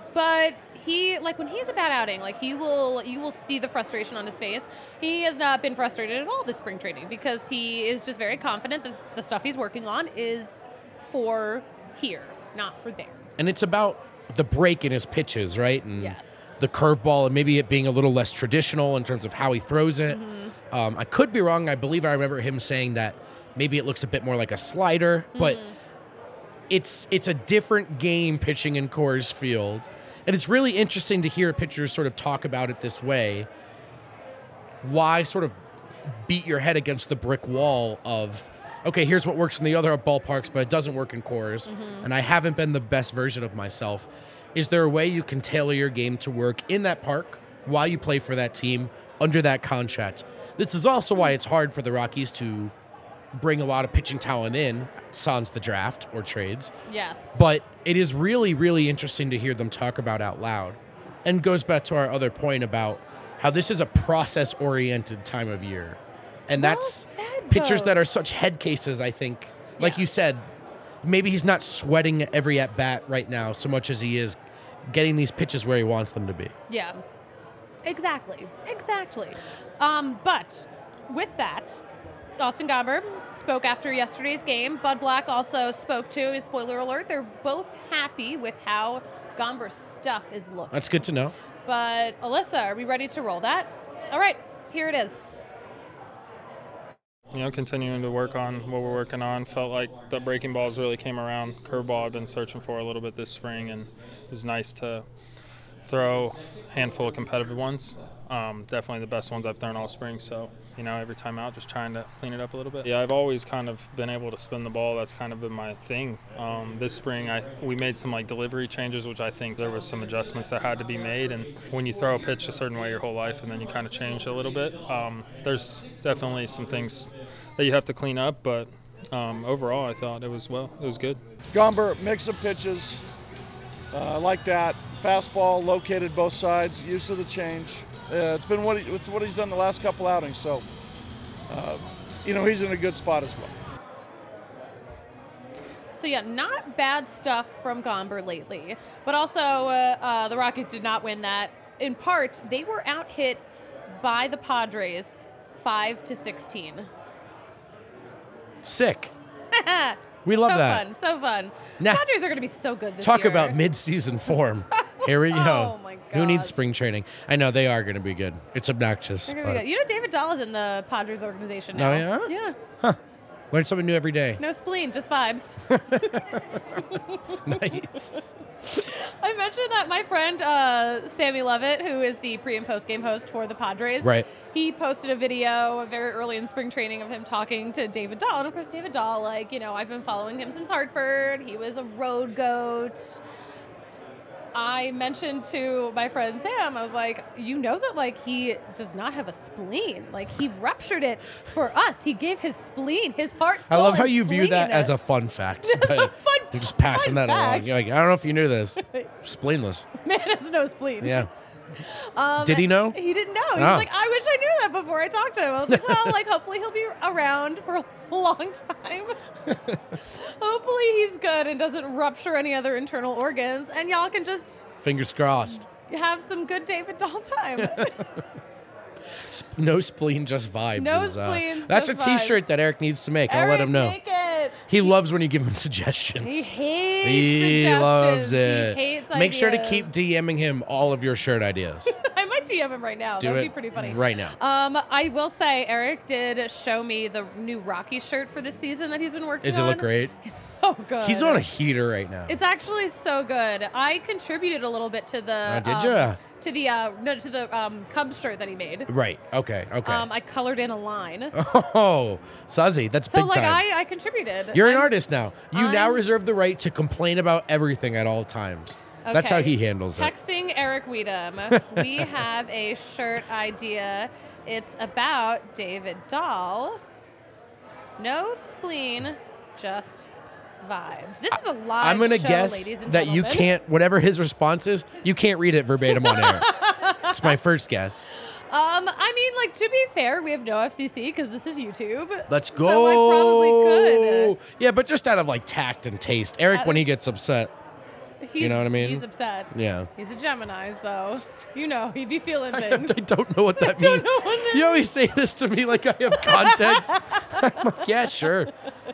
But he like when he's a bad outing, like he will you will see the frustration on his face. He has not been frustrated at all this spring training because he is just very confident that the stuff he's working on is for here, not for there. and it's about the break in his pitches, right? And Yes. the curveball, and maybe it being a little less traditional in terms of how he throws it. Um, I could be wrong. I believe I remember him saying that maybe it looks a bit more like a slider, but it's it's a different game pitching in Coors Field, and it's really interesting to hear pitchers sort of talk about it this way. Why sort of beat your head against the brick wall of okay here's what works in the other ballparks but it doesn't work in cores and i haven't been the best version of myself is there a way you can tailor your game to work in that park while you play for that team under that contract this is also why it's hard for the rockies to bring a lot of pitching talent in, sans the draft or trades. Yes. But it is really, really interesting to hear them talk about out loud. And goes back to our other point about how this is a process oriented time of year. And Well that's said, pitchers that are Coach. such head cases, I think. Like Yeah. you said, maybe he's not sweating every at bat right now so much as he is getting these pitches where he wants them to be. Yeah. Exactly. Exactly. Um, but with that, Austin Gomber spoke after yesterday's game. Bud Black also spoke to his spoiler alert. They're both happy with how Gomber's stuff is looking. That's good to know. But Alyssa, are we ready to roll that? All right, here it is. you know, continuing to work on what we're working on. Felt like the breaking balls really came around. Curveball I've been searching for a little bit this spring, and it was nice to throw a handful of competitive ones. Um, definitely the best ones I've thrown all spring. So, you know, every time out, just trying to clean it up a little bit. Yeah, I've always kind of been able to spin the ball. That's kind of been my thing. Um, this spring, I we made some like delivery changes, which I think there was some adjustments that had to be made. And when you throw a pitch a certain way your whole life, and then you kind of change a little bit, um, there's definitely some things that you have to clean up. But um, overall, I thought it was well, it was good. Gomber, mix of pitches. Uh, like that. Fastball located both sides, use of the change. Uh, it's been what, he, it's what he's done the last couple outings. So, uh, you know, he's in a good spot as well. So yeah, not bad stuff from Gomber lately. But also, uh, uh, the Rockies did not win that. In part, they were out hit by the Padres, five to sixteen. Sick. We love so that. Fun, so fun. Nah. Padres are going to be so good this Talk year. about mid-season form. Here we go. Oh my Who God. needs spring training? I know they are going to be good. It's obnoxious. They're gonna be but good. You know, David Dahl is in the Padres organization now. Oh, yeah? Yeah. Learn something new every day. No spleen, just vibes. nice. I mentioned that my friend uh, Sammy Levitt, who is the pre and post game host for the Padres, Right. He posted a video very early in spring training of him talking to David Dahl, and of course David Dahl, like you know, I've been following him since Hartford. He was a road goat. I mentioned to my friend Sam, I was like, you know that like he does not have a spleen. Like he ruptured it for us. He gave his spleen, his heart. I Soul, love how and you view that spleen. as a fun fact. a but fun- I'm just passing fun that along. fact. You're like, I don't know if you knew this. Spleenless. man has no spleen. Yeah. Um, Did he know? He didn't know. He Ah. was like, I wish I knew that before I talked to him. I was like, well, like hopefully he'll be around for a long time. hopefully he's good and doesn't rupture any other internal organs, and y'all can just Fingers crossed. have some good David Dahl time. Sp- no spleen, just vibes. No is, uh, spleens, That's just a T-shirt that Eric needs to make. I'll let Eric, him know. Make it. He loves when you give him suggestions. He hates He suggestions. loves He it. hates Make sure to keep ideas. DMing him all of your shirt ideas. I might DM him right now. Do that would be it pretty funny. right now. Um, I will say Eric did show me the new Rocky shirt for this season that he's been working Does it on. look great? It's so good. He's on a heater right now. It's actually so good. I contributed a little bit to the. Oh, did um, ya? To the uh, no, to the um, Cubs shirt that he made. right. Okay. Okay. Um, I colored in a line. oh, Sazzy, that's So big like time. I, I contributed. You're an I'm- artist now. You now I'm- reserve the right to complain about everything at all times. That's how Okay. he handles it. Texting Eric Weedham. we have a shirt idea. It's about David Dahl. No spleen, just vibes. This is a live I'm gonna show, guess ladies and that you gentlemen. can't. Whatever his response is, you can't read it verbatim on air. It's my first guess. Um, I mean, like to be fair, we have no FCC because this is YouTube. Let's go. So like, probably Yeah, but just out of like tact and taste. Eric, Out when of- he gets upset, could. He's, know what I mean? He's upset. yeah. He's a Gemini, so you know he'd be feeling I things. don't know what that don't means. know what that you always say this to me like I have context. I'm like, yeah, sure.